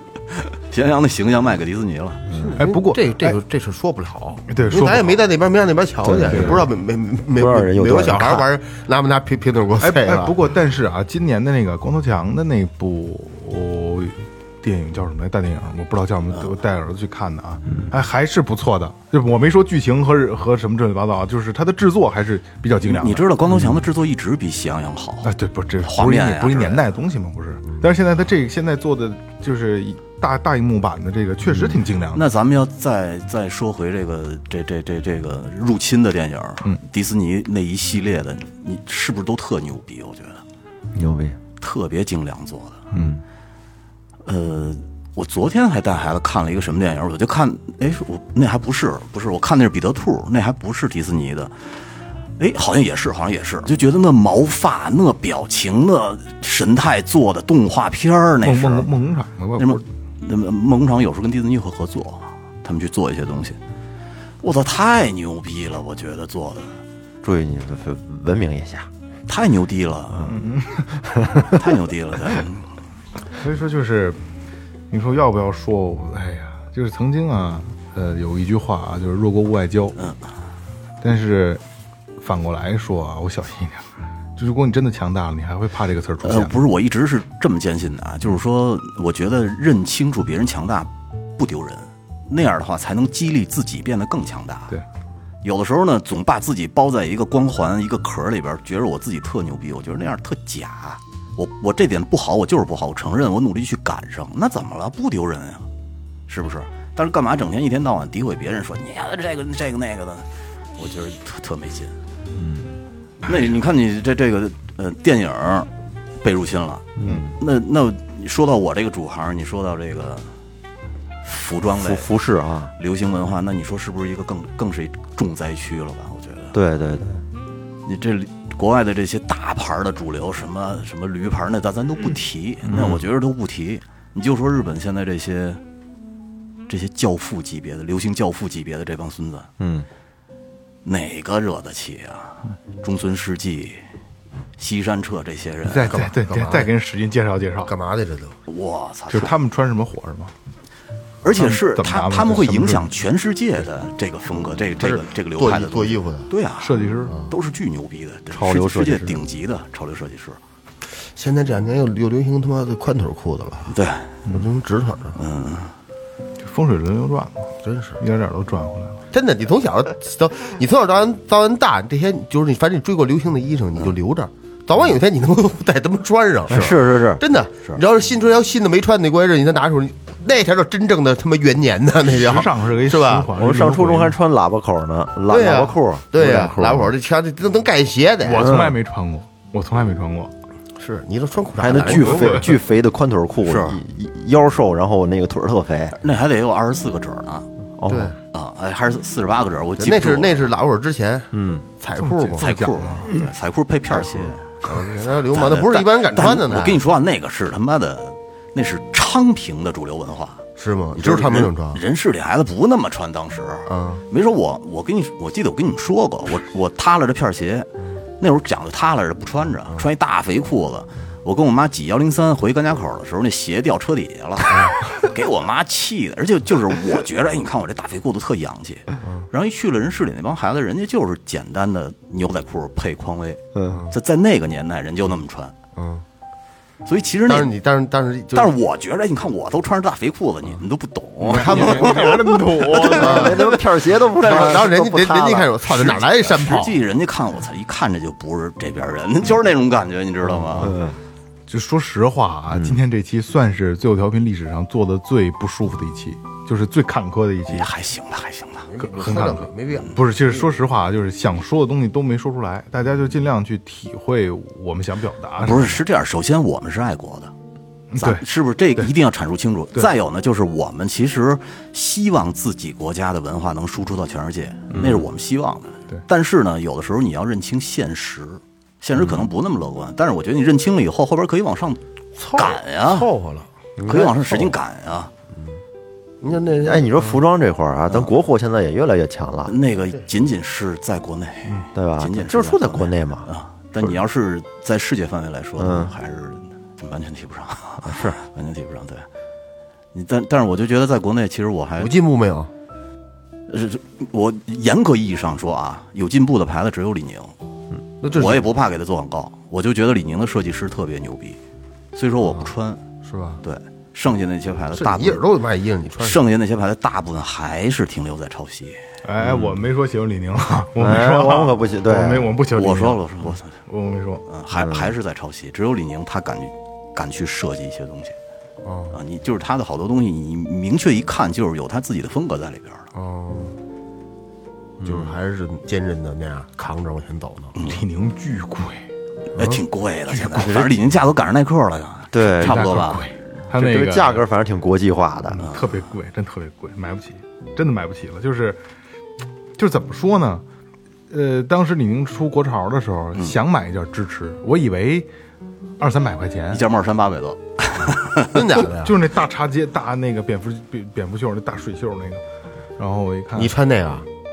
喜羊羊的形象卖给迪士尼了，哎，不过嗯这这哎个这是说不了，对因说为不咱也好没在那边，没让那边瞧去，也不知道美美美不知道人有美多国少人小孩玩拿不拿平平底锅哎碎哎了。不过但是啊，今年的那个光头强的那部电影叫什么来？大电影我不知道叫什嗯么，我带儿子去看的啊，哎，还是不错的。就我没说剧情和和什么乱七八糟啊，就是它的制作还是比较精良的。你知道光头强的制作一直比喜羊羊好，啊，对，不是这画不是一面年呀嗯不是一之类年代的东西吗？不是，但是现在它这个现在做的就是一大大荧幕版的这个嗯确实挺精良的。那咱们要再再说回这个这这这这个入侵的电影，嗯，迪士尼那一系列的，你是不是都特牛逼？我觉得牛逼！特别精良做的，嗯，呃，我昨天还带孩子看了一个什么电影，我就看，哎，我那还不是不是，我看那是彼得兔，那还不是迪士尼的，哎，好像也是，好像也是，就觉得那毛发、那表情、那神态做的动画片儿，那梦是梦梦工厂的吧？那不么是，那么梦工厂有时候跟迪士尼会合作，他们去做一些东西。我操，太牛逼了！我觉得做的注意你文文明一下，太牛逼了，嗯太牛逼了！对所以说就是，你说要不要说？哎呀，就是曾经啊，呃，有一句话啊，就是弱国无外交。嗯。但是反过来说啊，我小心一点，就如果你真的强大了，你还会怕这个词儿出现呃吗？，不是，我一直是这么坚信的啊，就是说，我觉得认清楚别人强大不丢人，那样的话才能激励自己变得更强大。对，有的时候呢，总把自己包在一个光环、一个壳里边，觉得我自己特牛逼，我觉得那样特假。我我这点不好，我就是不好，我承认，我努力去赶上，那怎么了？不丢人呀、是不是？但是干嘛整天一天到晚诋毁别人说，你呀这个这个那个的，我觉得特特没劲。嗯，那你看你这这个呃电影儿被入侵了，嗯，那那说到我这个主行，你说到这个服装类服服饰啊，流行文化，那你说是不是一个更更是一重灾区了吧？我觉得对对对，你这里国外的这些大牌儿的主流，什么什么驴牌儿，那咱咱都不提，那我觉得都不提。你就说日本现在这些这些教父级别的、流行教父级别的这帮孙子，嗯，哪个惹得起啊？中村世纪、西山彻这些人，再再再再再跟史军介绍介绍，干嘛的这都？我操！就是他们穿什么火是吗？而且是怎么拿他嘛他们会什么影是响全世界的这个风格，这个这个这个流做派衣的做衣服，服的，对啊，设计师都是巨牛逼的，潮流世世设计界师顶级的潮流设计师。现在这两年又又流行他妈的宽腿裤子了，对，我都直腿了，就风水轮流转嘛，真是一点点都转回来了。真的。你从小到你从小到完到完大，这些就是你，反正你追过流行的衣裳，你就留着，早晚有一天你能够 再他妈穿上。是是是，真的，你要是新穿条新的没穿的过日子，你再拿出来，那才叫真正的他妈元年呢，那叫时尚是个一哎是循吧？环我们上初中还穿喇叭口呢，喇对呀啊喇叭裤，对呀、呀，喇叭口这全这都能盖鞋的。我从来没穿过，我从来没穿过。是你都穿裤衩还有那来巨着肥巨肥的宽腿裤，是一一腰瘦，然后那个腿儿特肥。那还得有二十四个褶儿呢，哦，对，啊，哎，还是四十八个褶儿，我记不那住是了那是喇叭口之前嗯，彩裤嘛，彩裤，对彩裤配片儿鞋，那流氓那不是一般人敢穿的呢。我跟你说啊，那个是他妈的，那是昌平的主流文化。是吗？你就是他们人能穿。啊人市里孩子不那么穿，当时嗯，没说我，我跟你，我记得我跟你们说过，我我塌拉着片儿鞋，嗯那会儿讲究塌拉着不穿着，穿一大肥裤子。嗯我跟我妈挤幺零三回甘家口的时候，那鞋掉车底下了，嗯给我妈气的。而且就是我觉着，哎，你看我这大肥裤子特洋气。嗯然后一去了人市里那帮孩子，人家就是简单的牛仔裤配匡威，嗯，在在那个年代人就那么穿，嗯。所以其实那但是你，但是但是就嗯但是我觉着，你看我都穿着大肥裤子，你们都不懂。他们不觉那么 土， 连他妈片儿鞋都不带 啊然后人都家不人擦人家一了开始我哎操，这哪来一山炮实？际人家看我操，一看着就不是这边人， 就是那种感觉，你知道嗯吗？就说实话啊，今天这期算是最后调频历史上做的最不舒服的一期，就是最坎坷的一期也。还行吧，还行吧。很嗯喝坎两坷口，没必要。不是，其实说实话啊，就是想说的东西都没说出来，大家就尽量去体会我们想表达。不是，是这样。首先，我们是爱国的，咱啊嗯对是不是这个一定要阐述清楚？再有呢，就是我们其实希望自己国家的文化能输出到全世界，那是我们希望的。嗯对但是呢，有的时候你要认清现实，现实嗯可能不那么乐观。但是我觉得你认清了以后，后边可以往上赶呀，凑合了。可以往上使哦劲赶呀。你看那哎，你说服装这块儿啊，咱国货现在也越来越强了，那个仅仅是在国内，嗯对吧仅仅？就是说说在国内嘛，啊，但你要是在世界范围来说，嗯还是完全提不上，啊是 完全提不上。对，你但但是我就觉得在国内，其实我还有进步没有？是是我严格意义上说啊，有进步的牌子只有李宁，嗯那这是我也不怕给他做广告，我就觉得李宁的设计师特别牛逼，所以说我不穿。是吧？对，剩下那些牌子啊是大你一部耳分，朵卖衣裳，你穿什剩下那些牌子大部分还是停留在抄袭。哎，我没说喜欢李宁啊， 我没哎说啊，我们可不喜对我没，我们不喜欢李宁。我说了，我说我操，我没说，嗯，还还是在抄袭，只有李宁他敢敢去设计一些东西。哦啊，你就是他的好多东西，你明确一看就是有他自己的风格在里边儿的。么？哦，就是还是坚韧的那样扛着往前走呢。李宁巨贵，哎，挺贵的，现在反正李宁价格赶上耐克了，呀，对差不多吧价格。贵，他这那这个嗯个价格反正挺国际化的，特别贵，真特别贵，买不起，真的买不起了。就是，就是怎么说呢？呃，当时李宁出国潮的时候，想买一件支持，我以为二三百块钱一，件帽衫八百多，真假的呀？就是那大插接大那个蝙蝠蝙蝙蝠袖那大水袖那个。然后我一看，你穿那个，